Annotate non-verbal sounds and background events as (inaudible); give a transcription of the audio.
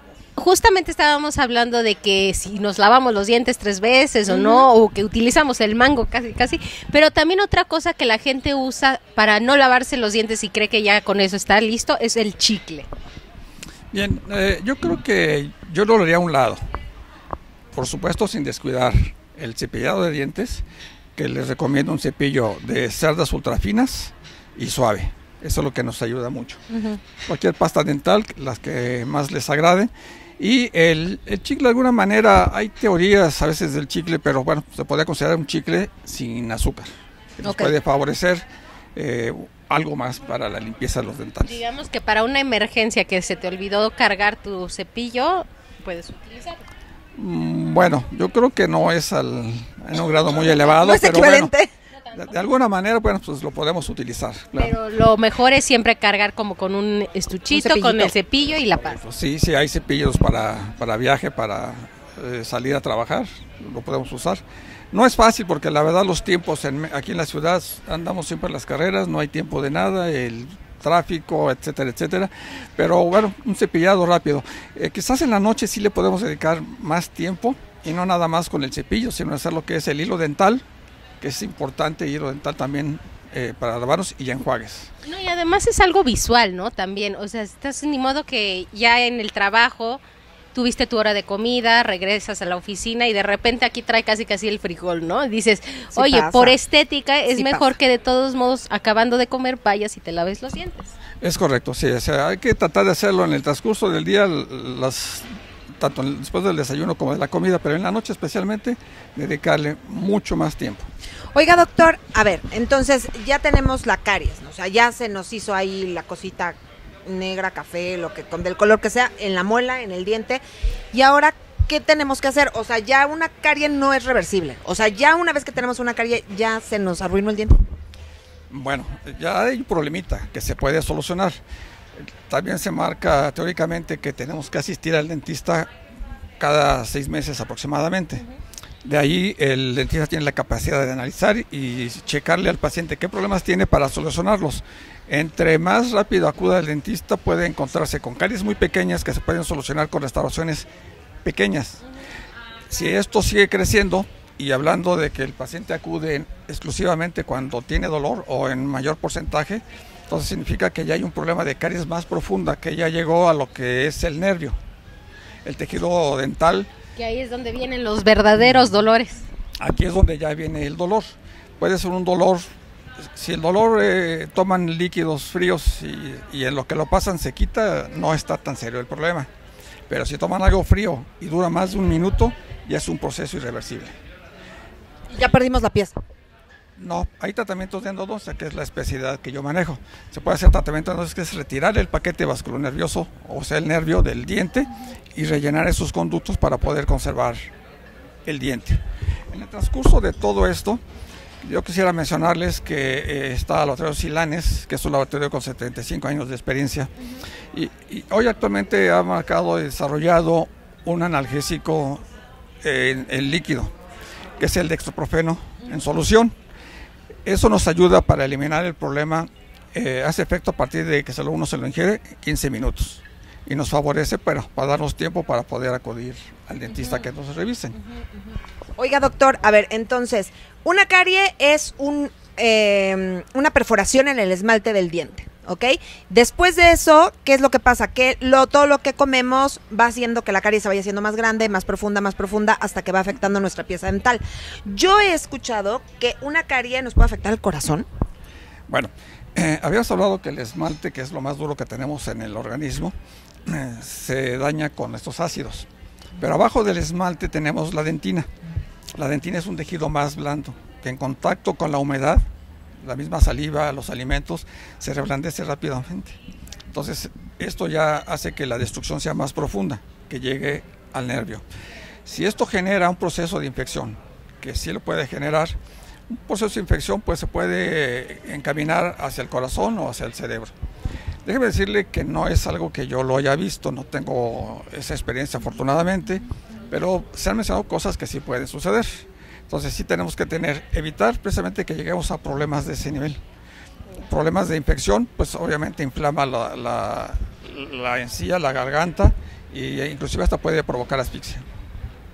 justamente estábamos hablando de que si nos lavamos los dientes tres veces o no, o que utilizamos el mango casi, casi. Pero también otra cosa que la gente usa para no lavarse los dientes y cree que ya con eso está listo es el chicle. Bien, eh, yo creo que yo lo haría a un lado. Por supuesto, sin descuidar el cepillado de dientes que les recomiendo un cepillo de cerdas ultrafinas y suave. Eso es lo que nos ayuda mucho. Cualquier pasta dental, las que más les agrade. Y el, chicle, de alguna manera, hay teorías a veces del chicle, pero bueno, se puede considerar un chicle sin azúcar. Que nos puede favorecer eh, algo más para la limpieza de los dentales. Digamos que para una emergencia que se te olvidó cargar tu cepillo, puedes utilizarlo. Mm, bueno, yo creo que no es al, en un grado muy elevado, (laughs) pero de, alguna manera, bueno, pues lo podemos utilizar. Pero lo mejor es siempre cargar como con un estuchito, con el cepillo y la paz. Pues sí, sí, hay cepillos para, para viaje, para eh, salir a trabajar, lo podemos usar. No es fácil porque la verdad los tiempos aquí en la ciudad andamos siempre en las carreras, no hay tiempo de nada, el tráfico, etcétera, etcétera. Pero bueno, un cepillado rápido. Eh, quizás en la noche sí le podemos dedicar más tiempo y no nada más con el cepillo, sino hacer lo que es el hilo dental, que es importante, hilo dental también eh, para lavarnos y enjuagues. No, y además es algo visual, ¿no? También, o sea, estás ni modo que ya en el trabajo tuviste tu hora de comida, regresas a la oficina y de repente aquí trae casi casi el frijol, ¿no? Dices, oye, por estética es mejor que de todos modos, acabando de comer, vayas y te laves los dientes. Es correcto, sí, o sea, hay que tratar de hacerlo en el transcurso del día, las, tanto después del desayuno como de la comida, pero en la noche especialmente, dedicarle mucho más tiempo. Oiga, doctor, a ver, entonces ya tenemos la caries, ¿no? o sea, ya se nos hizo ahí la cosita negra, café, lo que con del color que sea, en la muela, en el diente. Y ahora, ¿qué tenemos que hacer? O sea, ya una carie no es reversible. O sea, ya una vez que tenemos una carie, ya se nos arruinó el diente. Bueno, ya hay un problemita que se puede solucionar. También se marca teóricamente que tenemos que asistir al dentista cada seis meses aproximadamente. De ahí el dentista tiene la capacidad de analizar y checarle al paciente qué problemas tiene para solucionarlos. Entre más rápido acuda el dentista puede encontrarse con caries muy pequeñas que se pueden solucionar con restauraciones pequeñas. Si esto sigue creciendo y hablando de que el paciente acude exclusivamente cuando tiene dolor o en mayor porcentaje, entonces significa que ya hay un problema de caries más profunda, que ya llegó a lo que es el nervio, el tejido dental que ahí es donde vienen los verdaderos dolores. Aquí es donde ya viene el dolor. Puede ser un dolor, si el dolor eh, toman líquidos fríos y, en lo que lo pasan se quita, no está tan serio el problema. Pero si toman algo frío y dura más de un minuto, ya es un proceso irreversible. Ya perdimos la pieza. No, hay tratamientos de endodoncia, que es la especialidad que yo manejo. Se puede hacer tratamiento de endodoncia, que es retirar el paquete vasculonervioso, o sea, el nervio del diente, y rellenar esos conductos para poder conservar el diente. En el transcurso de todo esto, yo quisiera mencionarles que eh, está el laboratorio Silanes, que es un laboratorio con 75 años de experiencia, y, hoy actualmente ha marcado y desarrollado un analgésico en, en líquido, que es el dextroprofeno en solución. Eso nos ayuda para eliminar el problema. Eh, hace efecto a partir de que solo uno se lo ingiere 15 minutos y nos favorece para, para darnos tiempo para poder acudir al dentista que nos revisen. Oiga, doctor, a ver, entonces, una carie es un, eh, una perforación en el esmalte del diente. ¿ok? Después de eso, ¿qué es lo que pasa? Que lo, todo lo que comemos va haciendo que la carie se vaya haciendo más grande, más profunda, más profunda, hasta que va afectando nuestra pieza dental. Yo he escuchado que una carie nos puede afectar el corazón. Bueno, eh, hablado que el esmalte, que es lo más duro que tenemos en el organismo, eh, se daña con estos ácidos. Pero abajo del esmalte tenemos la dentina. La dentina es un tejido más blando, que en contacto con la humedad la misma saliva, los alimentos, se reblandece rápidamente. Entonces, esto ya hace que la destrucción sea más profunda, que llegue al nervio. Si esto genera un proceso de infección, que sí lo puede generar, un proceso de infección pues se puede encaminar hacia el corazón o hacia el cerebro. Déjeme decirle que no es algo que yo lo haya visto, no tengo esa experiencia afortunadamente, pero se han mencionado cosas que sí pueden suceder. Entonces sí tenemos que tener, evitar precisamente que lleguemos a problemas de ese nivel. problemas de infección, pues obviamente inflama la, la, la encía, la garganta e inclusive hasta puede provocar asfixia.